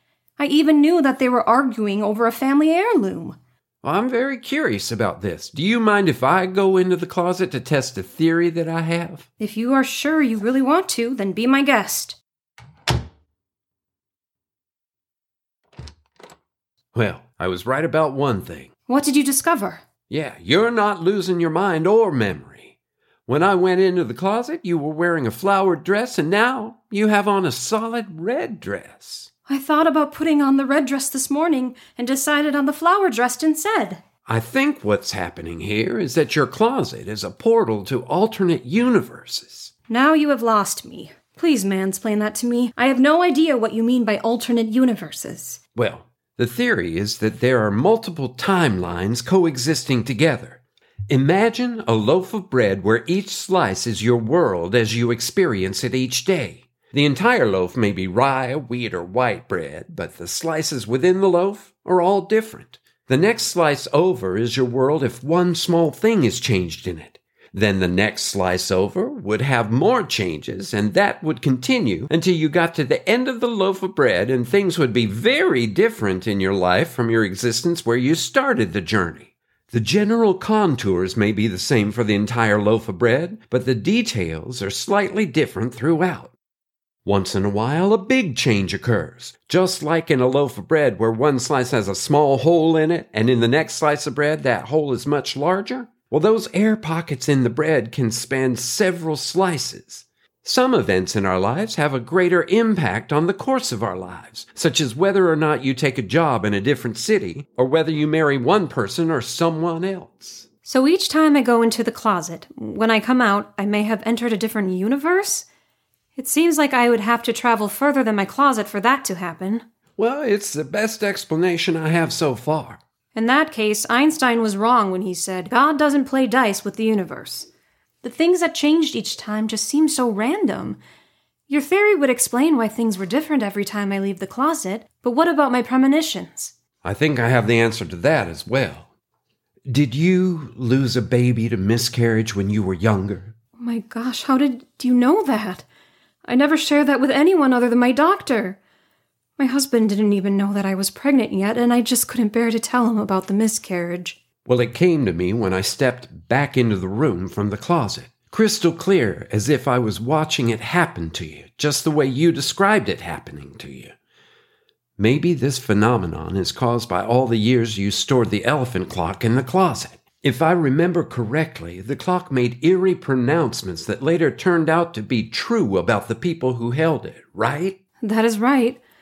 I even knew that they were arguing over a family heirloom. Well, I'm very curious about this. Do you mind if I go into the closet to test a theory that I have? If you are sure you really want to, then be my guest. Well, I was right about one thing. What did you discover? Yeah, you're not losing your mind or memory. When I went into the closet, you were wearing a flowered dress, and now you have on a solid red dress. I thought about putting on the red dress this morning and decided on the flower dress instead. I think what's happening here is that your closet is a portal to alternate universes. Now you have lost me. Please mansplain that to me. I have no idea what you mean by alternate universes. Well, the theory is that there are multiple timelines coexisting together. Imagine a loaf of bread where each slice is your world as you experience it each day. The entire loaf may be rye, wheat, or white bread, but the slices within the loaf are all different. The next slice over is your world if one small thing is changed in it. Then the next slice over would have more changes, and that would continue until you got to the end of the loaf of bread, and things would be very different in your life from your existence where you started the journey. The general contours may be the same for the entire loaf of bread, but the details are slightly different throughout. Once in a while, a big change occurs, just like in a loaf of bread where one slice has a small hole in it, and in the next slice of bread, that hole is much larger. Well, those air pockets in the bread can span several slices. Some events in our lives have a greater impact on the course of our lives, such as whether or not you take a job in a different city, or whether you marry one person or someone else. So each time I go into the closet, when I come out, I may have entered a different universe? It seems like I would have to travel further than my closet for that to happen. Well, it's the best explanation I have so far. In that case, Einstein was wrong when he said, God doesn't play dice with the universe. The things that changed each time just seem so random. Your theory would explain why things were different every time I leave the closet, but what about my premonitions? I think I have the answer to that as well. Did you lose a baby to miscarriage when you were younger? Oh my gosh, how did you know that? I never shared that with anyone other than my doctor. My husband didn't even know that I was pregnant yet, and I just couldn't bear to tell him about the miscarriage. Well, it came to me when I stepped back into the room from the closet, crystal clear, as if I was watching it happen to you, just the way you described it happening to you. Maybe this phenomenon is caused by all the years you stored the elephant clock in the closet. If I remember correctly, the clock made eerie pronouncements that later turned out to be true about the people who held it, right? That is right.